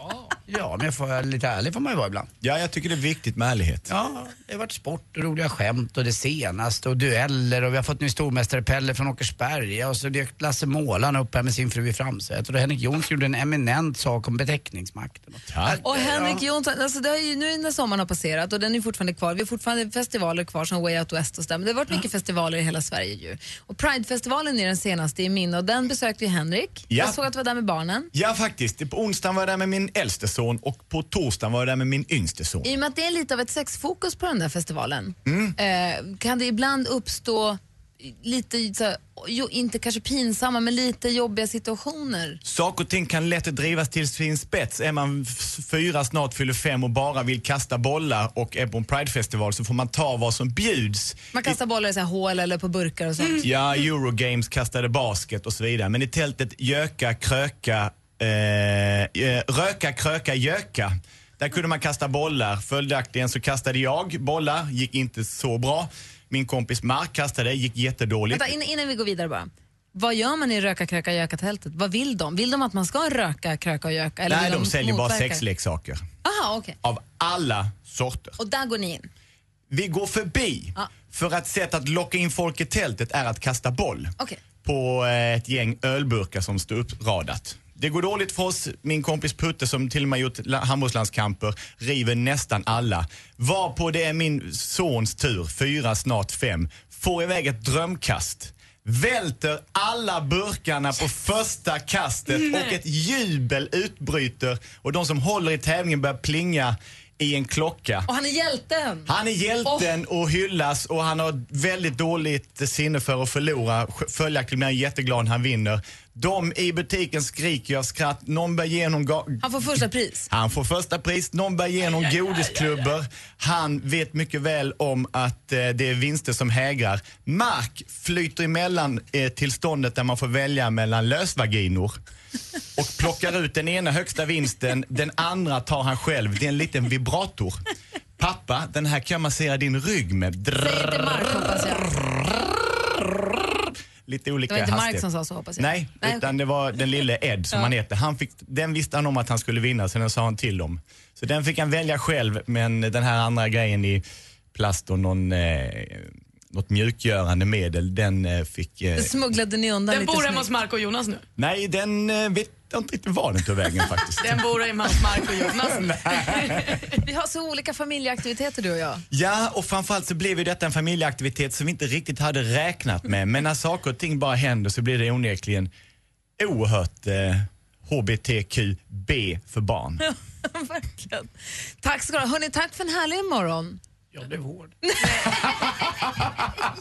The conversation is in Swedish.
Ja, men jag får vara lite ärlig får man ju vara ibland. Ja, jag tycker det är viktigt med ärlighet. Ja, det har varit sport och roliga skämt och det senaste och dueller och vi har fått ny stormästare Pelle från Åkersberga och så dök Lasse Målan upp här med sin fru i Framsätet och Henrik Jonsson gjorde en eminent sak om beteckningsmakten. Och Henrik Jonsson, alltså det har ju, nu när sommaren har passerat och den är fortfarande kvar, vi har fortfarande festivaler kvar som Way Out West och sådär, men det har varit mycket festivaler i hela Sverige ju. Och Pridefestivalen är den senaste i minne och den besökte ju Henrik. Ja. Jag såg att du var där med barnen. Ja, faktiskt. På onsdagen var jag där med min äldste son och på torsdagen var jag där med min yngste son. I och med att det är lite av ett sexfokus på den där festivalen Mm. eh, kan det ibland uppstå lite, så här, jo, inte kanske pinsamma, men lite jobbiga situationer. Saker och ting kan lätt drivas till sin spets. Är man f- fyra, snart fyller fem och bara vill kasta bollar och är på en pridefestival så får man ta vad som bjuds. Man kastar bollar i så här hål eller på burkar och sånt. Ja, Eurogames kastade basket och så vidare. Men i tältet Jöka, Kröka, eh, eh, Röka, Kröka, Jöka. Där kunde man kasta bollar. Följaktligen så kastade jag bollar, gick inte så bra. Min kompis Mark kastade, gick jättedåligt. Vänta, innan, innan vi går vidare bara. Vad gör man i röka, kröka, göka-tältet? Vad vill de? Vill de att man ska röka, kröka och göka? Eller Nej, vill de säljer bara motverka? sexleksaker. Aha, okej. Av alla sorter. Och där går ni in? Vi går förbi. Ja. För att sätt att locka in folk i tältet är att kasta boll. Okej. på eh, ett gäng ölburkar som står uppradat. Det går dåligt för oss. Min kompis Putte som till och med gjort la- handbollslandskamper river nästan alla. Var på det är min sons tur, fyra, snart fem, får iväg ett drömkast. Välter alla burkarna på första kastet och ett jubel utbryter och de som håller i tävlingen börjar plinga i en klocka. Och han är hjälten? Han är hjälten och hyllas och han har väldigt dåligt sinne för att förlora. Sj- Följaktligen blir han jätteglad när han vinner. De i butiken skriker av skratt. Någon bär igenom ga- Han får första pris. han får första pris, någon bär igenom godisklubbor. Han vet mycket väl om att eh, det är vinster som hägrar. Mark flyter emellan eh, tillståndet där man får välja mellan lösvaginor och plockar ut den ena högsta vinsten, den andra tar han själv. Det är en liten vibrator. Pappa, den här kan jag massera din rygg med. Drrrr, Det är Mark, hoppas jag. lite olika Det var inte Mark hastighet. som sa så, hoppas jag. Nej, Nej, utan det var den lille Ed som Ja. han heter. Han fick, den visste han om att han skulle vinna, så den sa han till dem. Så den fick han välja själv, men den här andra grejen i plast och någon, eh, något mjukgörande medel, den eh, fick... Eh, Det smugglade ni undan Den lite bor hemma snyggt. hos Marco och Jonas nu. nej, den eh, vet jag inte riktigt var den tog vägen faktiskt. Den bor hemma hos Marco och Jonas. Vi har så olika familjeaktiviteter du och jag. Ja, och framförallt så blev ju detta en familjeaktivitet som vi inte riktigt hade räknat med. Men när saker och ting bara händer så blir det onekligen oerhört eh, HBTQB för barn. Verkligen. Tack ska du ha. Hörrni, tack för en härlig morgon. Jag blev hård.